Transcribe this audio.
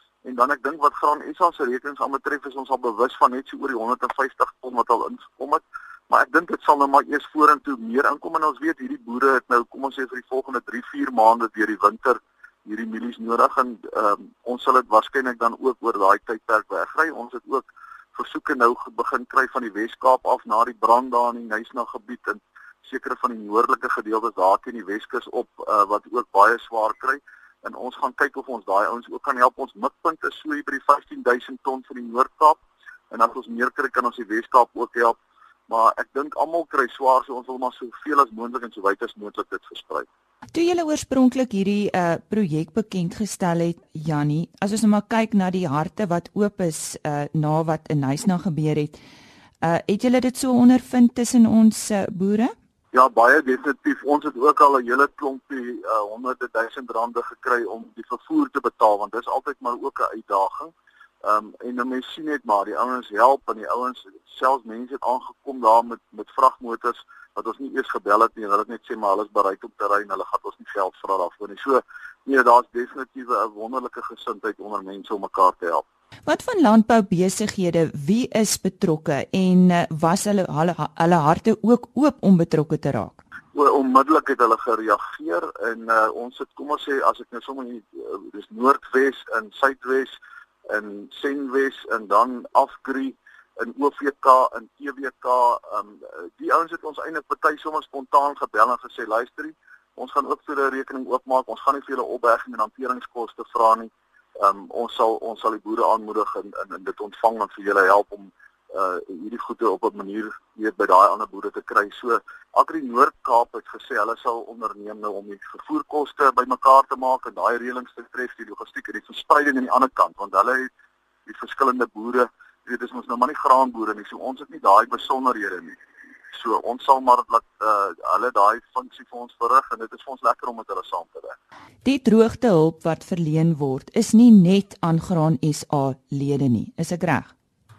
En dan ek dink wat Graan SA se rekenings aan betref is ons al bewus van net so oor die 150 ton wat al ingekom het. Maar ek dink dit sal nou maar eers vorentoe meer inkom en ons weet hierdie boere het nou kom ons sê vir die volgende 3-4 maande deur die winter hierdie mielies nodig en ehm um, ons sal dit waarskynlik dan ook oor daai tydperk wegry. Ons het ook versoeke nou begin kry van die Wes-Kaap af na die brand daar in die Nysna gebied en sekere van die noordelike gedeeltes daar teen die Weskus op uh, wat ook baie swaar kry en ons gaan kyk of ons daai ouens ook kan help ons mikpunt is so hier by die 15000 ton vir die Noord-Kaap en as ons meer kry kan ons die Wes-Kaap ook help maar ek dink almal kry swaar so ons wil maar soveel as moontlik en so wyd as moontlik dit versprei. Toe jy oorspronklik hierdie uh projek bekend gestel het Jannie, as ons nou maar kyk na die harte wat oop is uh na wat in Huisna gebeur het, uh het julle dit so ondervind tussen ons uh, boere? Ja, baie definitief. Ons het ook al 'n hele klompie uh honderde duisend rande gekry om die vervoer te betaal want dit is altyd maar ook 'n uitdaging. Ehm um, en dan mens sien net maar die ouens help en die ouens selfs mense het aangekom daar met met vragmotors wat ons nie eers gebel het nie. Hulle het net sê maar hulle is bereid om te ry en hulle gaan ons nie geld vra daarvoor nie. So nee, daar's definitief 'n wonderlike gesindheid onder mense om mekaar te help. Wat van landboubesighede, wie is betrokke en eh, was hulle hulle hulle harte ook oop om betrokke te raak? O, onmiddellik het hulle gereageer en uh, ons het kom ons sê as ek nou sommer hier uh, dis Noordwes en Suidwes en Senwes en dan Afgri in OVK en TWK um die ouens het ons eintlik party sommer spontaan gebel en gesê luister ons gaan ook vir 'n rekening oopmaak. Ons gaan nie vir julle opberging en hanteringskoste vra nie. Ehm um, ons sal ons sal die boere aanmoedig en in in dit ontvang en vir julle help om uh hierdie goede op 'n manier weer by daai ander boere te kry. So Agri Noord-Kaap het gesê hulle sal onderneem nou om die vervoerkoste bymekaar te maak en daai reëlings te tref die logistiek en die verspreiding aan die ander kant want hulle het die verskillende boere, weet dis mos nou maar nie graanboere nie. So ons het nie daai besonderhede nie. So ons sal maar dat uh, hulle daai funksie vir ons verrig en dit is vir ons lekker om met hulle saam te werk. Die droogtehulp wat verleen word is nie net aan Graan SA lede nie. Is ek reg?